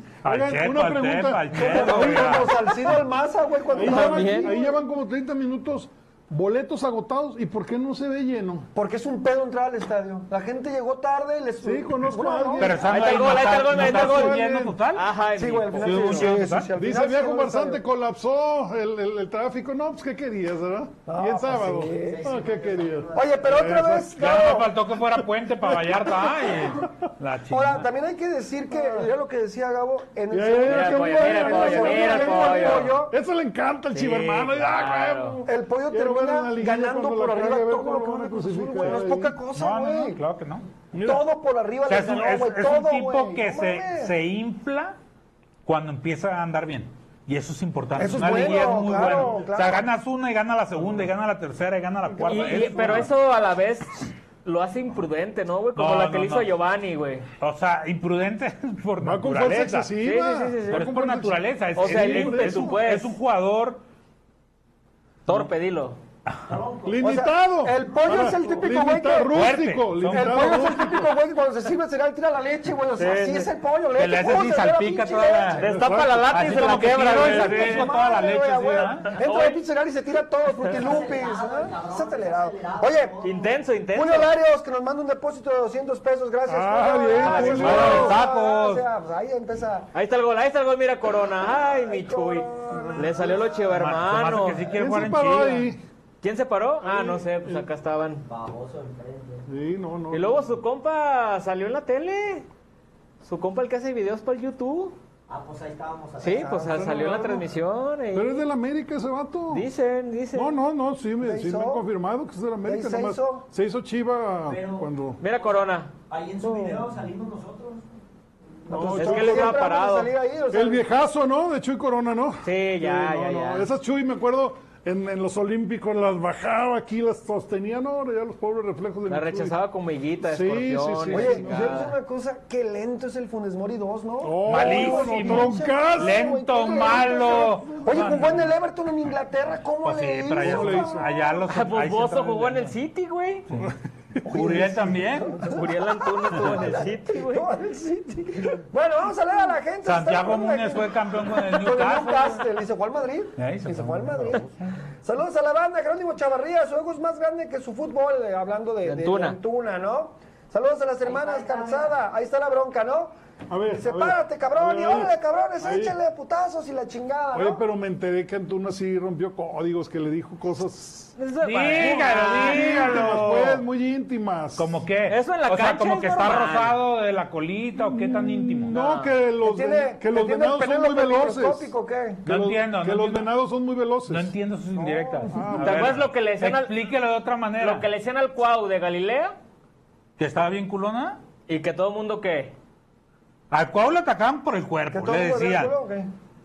Al Oigan, Cheto, una al pregunta. Cheto, al Pero Cheto, como oiga. Salcido al Maza, güey, cuando Ahí estaba llevan, también. ahí llevan como 30 minutos boletos agotados. ¿Y por qué no se ve lleno? Porque es un pedo entrar al estadio. La gente llegó tarde y les... Sí, conozco Bueno, a alguien. Pero Ahí está el gol, ahí está el gol, ahí está el gol. lleno total. Ajá, el Sí, güey, al tipo. final Sí, sí, hubo sí, lleno, sí, sí, al Dice final sí viejo llegó Marzante, tarde. colapsó el, el- el tráfico. No, pues, ¿qué querías, verdad? Ah, y el pues, sábado. sí. Ah, ¿qué querías? Oye, pero otra Eso. vez, Ya no claro. faltó que fuera puente para Vallarta. Ay, la Ahora, chingada. también hay que decir que, ya lo que decía Gabo, en el Ah. Ya, segundo- ya, Mira, qué pollo, bueno, mira, qué pollo, bueno, mira, qué bueno. pollo. Eso le encanta al Sí, chivermano. ya, Ah, claro. huevo. El pollo Quiero ver una termina liguilla ganando cuando por la arriba cague, a ver todo cómo lo que van van a a Cruz Azul, crucificar güey. No es ahí. poca No, cosa, no, no, güey. claro que no. Mira, Todo por arriba O sea, les es un, ganó, es- güey. es un Todo, tipo güey. que No se, mames. se infla cuando empieza a andar bien. Y eso es importante. Eso es Una bueno, liguilla es muy claro, buena. O sea, claro. ganas una y gana la segunda, y gana la tercera, y gana la Y- cuarta. y- Es pero una- eso a la vez lo hace imprudente, ¿no, güey? Como No, la que no, le hizo no. a Giovanni, güey. O sea, imprudente por Va con fuerza naturaleza. excesiva. Sí, sí, sí, Va sí. Pero es con por fuerza naturaleza. Es, O sea, es- es- el es un, pues. ímpetu, es un jugador. Torpe, dilo. Limitado. O sea, el pollo es el típico güey Limitado, que- Fuerte. rústico. Son- El Limitado, pollo es el rústico. típico güey que cuando se sirve el cereal tira la leche, güey. O sea, Sí, así sí. es el pollo, eh, Que leche. le hace ¡pum! así, Se ve la salpica pinche toda la- leche. Destapa la lata y Así se la como que quebra, tiro y güey. saco Sí. su toda la leche, así, güey. ¿verdad? Entra el pinche cereal y se tira todo, Fruity Loopies. ¿no? Es acelerado. Oye, Intenso, intenso. Julio Larios, que nos manda un depósito de 200 pesos. Gracias, Ah, Julio. bien, Gracias, Julio. Julio. Tacos. Gracias. Pues Ahí empieza. Ahí está el gol, ahí está el gol, mira Corona. Ay, mi Chuy. Corona. Le salió lo chivo, hermano. que sí quiere ¿Quién jugar se en paró Chivas. ahí? ¿Quién se paró? Ah, no sé, pues acá estaban. Sí, no, no. Y luego su compa salió en la tele. Su compa el que hace videos para el YouTube. Ah, pues ahí estábamos. acá. Sí, pues salió en la transmisión. y- Pero es del América ese vato. Dicen, dicen. No, no, no, sí me, ¿Se sí me hizo? han confirmado que es del América. ¿Se nomás. hizo? Se hizo Chiva Pero- cuando... Mira Corona. Ahí en su video salimos nosotros. es todos que él estaba siempre vamos a parado. salir ahí, o sea, El viejazo, ¿no? De Chuy Corona, ¿no? Sí, ya, no, ya, no. ya. Esas Chuy, me acuerdo, en, en los Olímpicos las bajaba aquí, las sostenía, no, ya los pobres reflejos de La mi Chuy. rechazaba como higuita, Sí, sí, sí. pues, escorpión. y la Oye, yo chingada. hice una cosa, qué lento es el Funes Mori 2, ¿no? Oh, Malísimo. no, troncazo. Lento, malo. Oye, jugó en el Everton en Inglaterra, ¿cómo Pues le sí, pero allá, hizo, ¿Cómo le hizo? allá los. Ah, pues ahí se Bozo traen jugó en bien. el City, güey. Uriel también. Uriel Antuna estuvo en el City, güey. No, el City. Bueno, vamos a leer a la gente. Santiago Está- Muñoz fue campeón con el Con el Newcastle. Newcastle, y se fue al Madrid. Ahí se Y se fue fue. al Madrid. Saludos a la banda, Jerónimo Chavarría. Su ego es más grande que su fútbol, eh, hablando de, de, de Antuna. Antuna, ¿no? Saludos a las hermanas Calzada. Ahí está la bronca, ¿no? A ver, Dice, a ver. párate, A cabrón. ver, Y a ver. órale, cabrones, Ahí. échale putazos y la chingada. ¿no? Oye, pero me enteré que Antuna sí rompió códigos, que le dijo cosas Dígalo, íntimas, dígalo. pues, muy íntimas. ¿Como qué? Eso en la o sea, cancha como es que está normal. rosado de la colita o qué tan íntimo. No, que los, ¿Que tiene- que los tiene el venados son muy Penélope veloces. microscópico o qué? Que No los- entiendo, Que no los entiendo. venados son muy veloces. No entiendo sus indirectas. A ¿Te ver, acuerdas lo que le decían al- Explíquelo de otra manera. Lo que le decían al Cuau de Galilea ¿Que estaba bien culona? y que todo el mundo que. Al cual le atacaban por el ¿Que cuerpo, todo le el mundo era decían culo o qué?